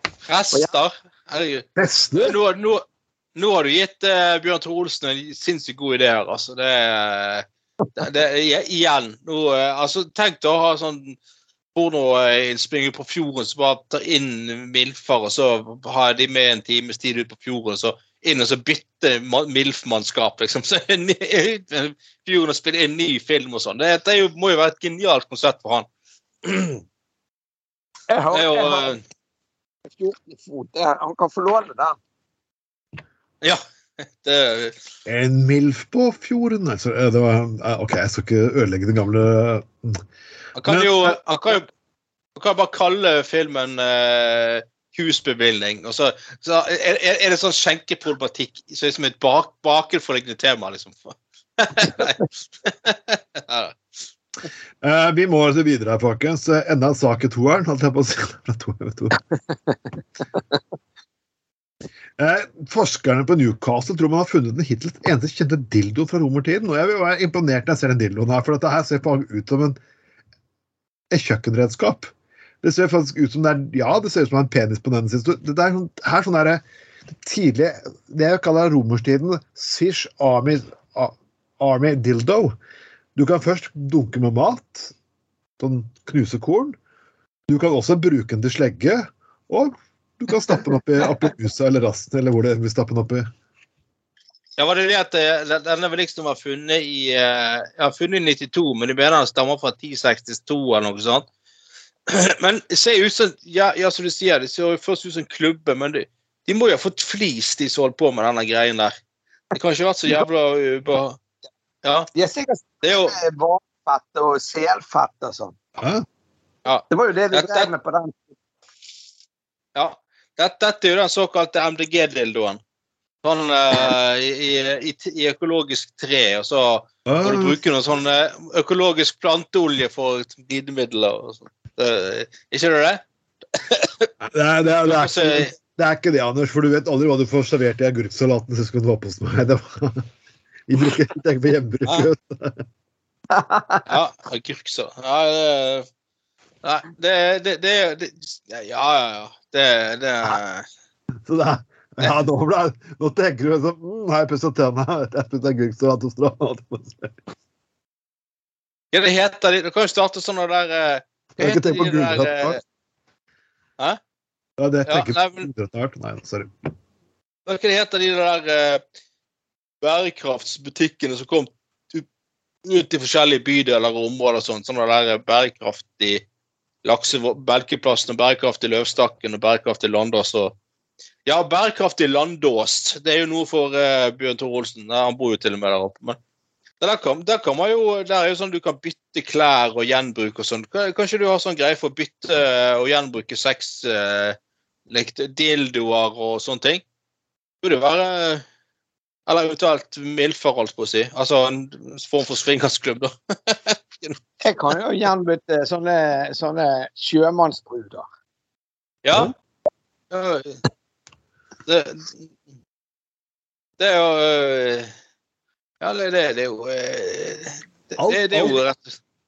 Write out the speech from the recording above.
Prester. Herregud. Nå, nå, nå har du gitt uh, Bjørn Tore Olsen en sinnssykt god idé her. Altså, det, det, det igjen nå, uh, altså, Tenk deg å ha sånn pornoinnspilling på fjorden som bare tar inn milfer, og så har de med en times tid ut på fjorden, og så inn og så bytte ma- MILF-mannskap, liksom. Så fjorden og spille en ny film og sånn. Det, det er jo, må jo være et genialt konsept for han. Jeg har, jo jeg har eh, en 14 fot. Han kan få låne den. Ja. Det, En MILF på fjorden? Altså, eh, det var, eh, OK, jeg skal ikke ødelegge den gamle Han kan Men- jo han kan jo han kan bare kalle filmen eh, 'Husbevilgning'. og så, så er, er det sånn skjenkeproblematikk så er det som et bak, bakenforliggende tema, liksom. Ja. Eh, vi må altså videre folkens. Eh, Enda en sak i toeren, holdt jeg på å si. Fra. Eh, forskerne på Newcastle tror man har funnet den hittil eneste kjente dildoen fra romertiden. Og jeg vil være imponert når jeg ser den dildoen her, for dette her ser faktisk ut som en, et kjøkkenredskap. Det ser faktisk ut som det er Ja, det ser ut som det er en penis på den siden. Det er sånn, her sånn derre tidlig Det jeg kaller romerstiden Fish Army, Army Dildo. Du kan først dunke med mat, sånn knuse korn. Du kan også bruke den til slegge, og du kan stappe den opp i, opp huset eller rasten, eller hvor det vil stappe den opp i. Ja, var det det at eh, Denne vil liksom funnet i eh, ja, funnet i 92, men du mener den stammer fra 1062 eller noe sånt. Men det ser ut som ja, ja, som du sier, det ser først ut som klubben, klubbe, men de, de må jo ha fått flis, de som holdt på med denne greien der. Det kan ikke ha vært så jævla ubeha- Ja, De er sikkert er hvalfett og selfett og sånn. Ja. Det var jo det de Dette- drev med på den. Ja. Dette, dette er jo den såkalte MDG-dildoen. Sånn uh, i, i, i, økologisk tre, og så kan du bruke noe sånn eh, økologisk planteolje for glidemidler og sånn. Ikke du det? det, er, det, er, det, er ikke, det er ikke det, Anders, for du vet aldri hva du får servert i agurksalaten sist du var på hos meg. Det var, vi bruker vi tenker på hjemmebruk. Ja, agurksalat Ja, Nei, det, det, det, det Ja, ja, ja. Det, det Så det er, ja, nå, ble, nå tenker du sånn mm, Har jeg pusset tennene? Jeg spiste agurksalat hos Strand. Ja, det heter det. Du kan jo starte sånn der eh, Jeg ikke tenke på gulrøtter gulrot. eh, Hæ? Ja, det Ja, tenker nei, men- vært. Nei, sorry. Hva er heter de der eh, bærekraftsbutikkene som kom ut, ut i forskjellige bydeler og områder og sånn? Sånn der bærekraftig lakse, Belkeplassen og bærekraftig Løvstakken og bærekraftig Landås og Ja, bærekraftig Landås. Det er jo noe for eh, Bjørn Tor Olsen. Han bor jo til og med der oppe. Men der kan, der kan jo, der er jo sånn du kan bytte klær og gjenbruke og sånn. Kanskje du har sånn greie for å bytte og gjenbruke sex eh, like dildoer og sånne ting? Burde være Eller eventuelt Milfer, holdt på å si. Altså en form for swingersklubb, da. Jeg kan jo gjenbytte sånne, sånne sjømannsbruder. Ja. ja. Det, det er jo øh, Ja, det, det, det er jo øh, det, det, det er jo rett